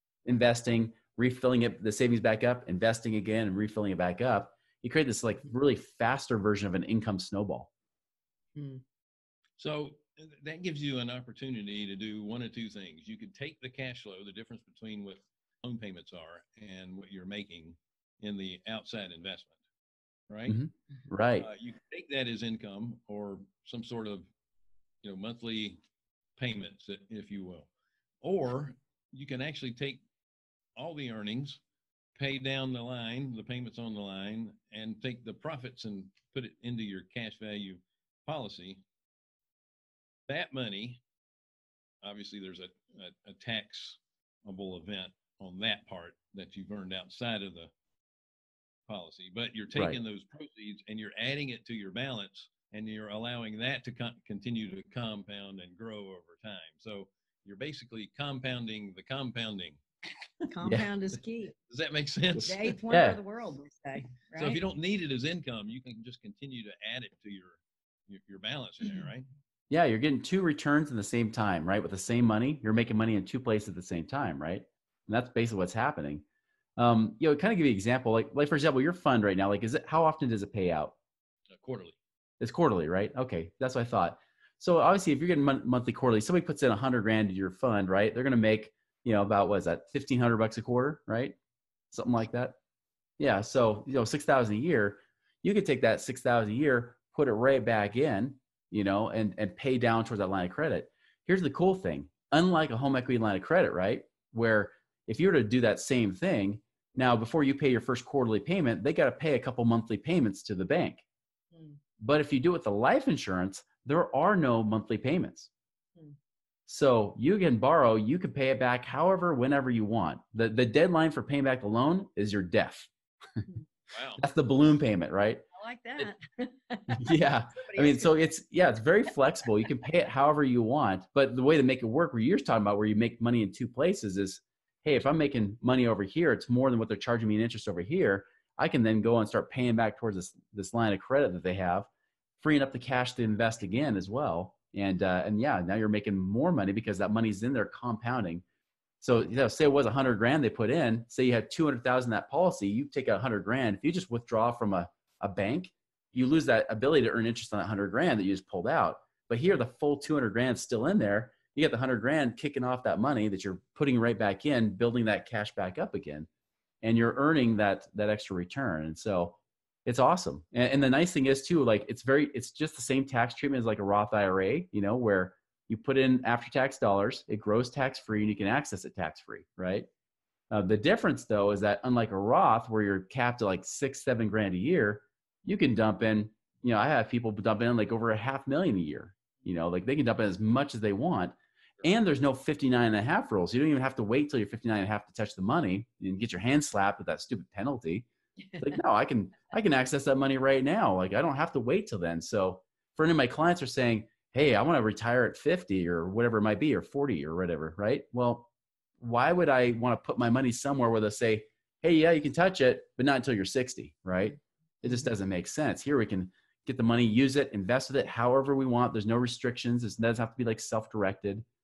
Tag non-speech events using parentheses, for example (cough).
investing, refilling it, the savings back up, investing again, and refilling it back up. You create this like really faster version of an income snowball. Hmm. So that gives you an opportunity to do one of two things. You could take the cash flow, the difference between what home payments are and what you're making in the outside investment, right? Mhm. Right. Uh, you can take that as income or some sort of, you know, monthly payments, if you will, or you can actually take all the earnings, pay down the line, the payments on the line, and take the profits and put it into your cash value policy. That money, obviously, there's a, a, a taxable event on that part that you've earned outside of the policy, but you're Right. taking those proceeds and you're adding it to your balance and you're allowing that to con- continue to compound and grow over time. So you're basically compounding the compounding. Compound is key. Does that make sense? The eighth wonder Yeah. of the world, we say. Right? So if you don't need it as income, you can just continue to add it to your your, your balance in there, right? Yeah, you're getting two returns in the same time, right? With the same money, you're making money in two places at the same time, right? And that's basically what's happening. Um, you know, kind of give you an example, like like for example, your fund right now, like is it how often does it pay out? Uh, quarterly. It's quarterly, right? Okay, that's what I thought. So obviously, if you're getting mon- monthly, quarterly, somebody puts in a hundred grand into your fund, right? They're going to make, you know, about what is that, fifteen hundred bucks a quarter, right? Something like that. Yeah. So you know, six thousand a year. You could take that six thousand a year, put it right back in, you know, and and pay down towards that line of credit. Here's the cool thing: unlike a home equity line of credit, right, where if you were to do that same thing, now before you pay your first quarterly payment, they got to pay a couple monthly payments to the bank. Hmm. But if you do it with the life insurance, there are no monthly payments. Hmm. So you can borrow, you can pay it back however, whenever you want. The, the deadline for paying back the loan is your death. Hmm. Wow. That's the balloon payment, right? I like that. (laughs) yeah. I mean, so it's, yeah, it's very flexible. You can pay it however you want. But the way to make it work, where you're talking about where you make money in two places is, hey, if I'm making money over here, it's more than what they're charging me in interest over here. I can then go and start paying back towards this, this line of credit that they have, freeing up the cash to invest again as well. And, uh, and yeah, now you're making more money because that money's in there compounding. So, you know, say it was hundred grand they put in, say you had 200,000 that policy, you take a hundred grand. If you just withdraw from a, a bank, you lose that ability to earn interest on that hundred grand that you just pulled out. But here, the full 200 grand is still in there. You get the hundred grand kicking off that money that you're putting right back in, building that cash back up again, and you're earning that that extra return. And so, it's awesome. And, and the nice thing is too, like it's very, it's just the same tax treatment as like a Roth IRA, you know, where you put in after tax dollars, it grows tax free, and you can access it tax free, right? Uh, the difference though is that unlike a Roth where you're capped at like six, seven grand a year, you can dump in, you know, I have people dump in like over a half million a year, you know, like they can dump in as much as they want. And there's no 59 and a half rules. You don't even have to wait till you're 59 and a half to touch the money and get your hand slapped with that stupid penalty. It's like, no, I can, I can access that money right now. Like I don't have to wait till then. So for any of my clients are saying, hey, I want to retire at 50 or whatever it might be, or 40 or whatever, right? Well, why would I want to put my money somewhere where they say, hey, yeah, you can touch it, but not until you're 60, right? It just mm-hmm. doesn't make sense. Here we can get the money, use it, invest with it however we want. There's no restrictions. It doesn't have to be like self-directed.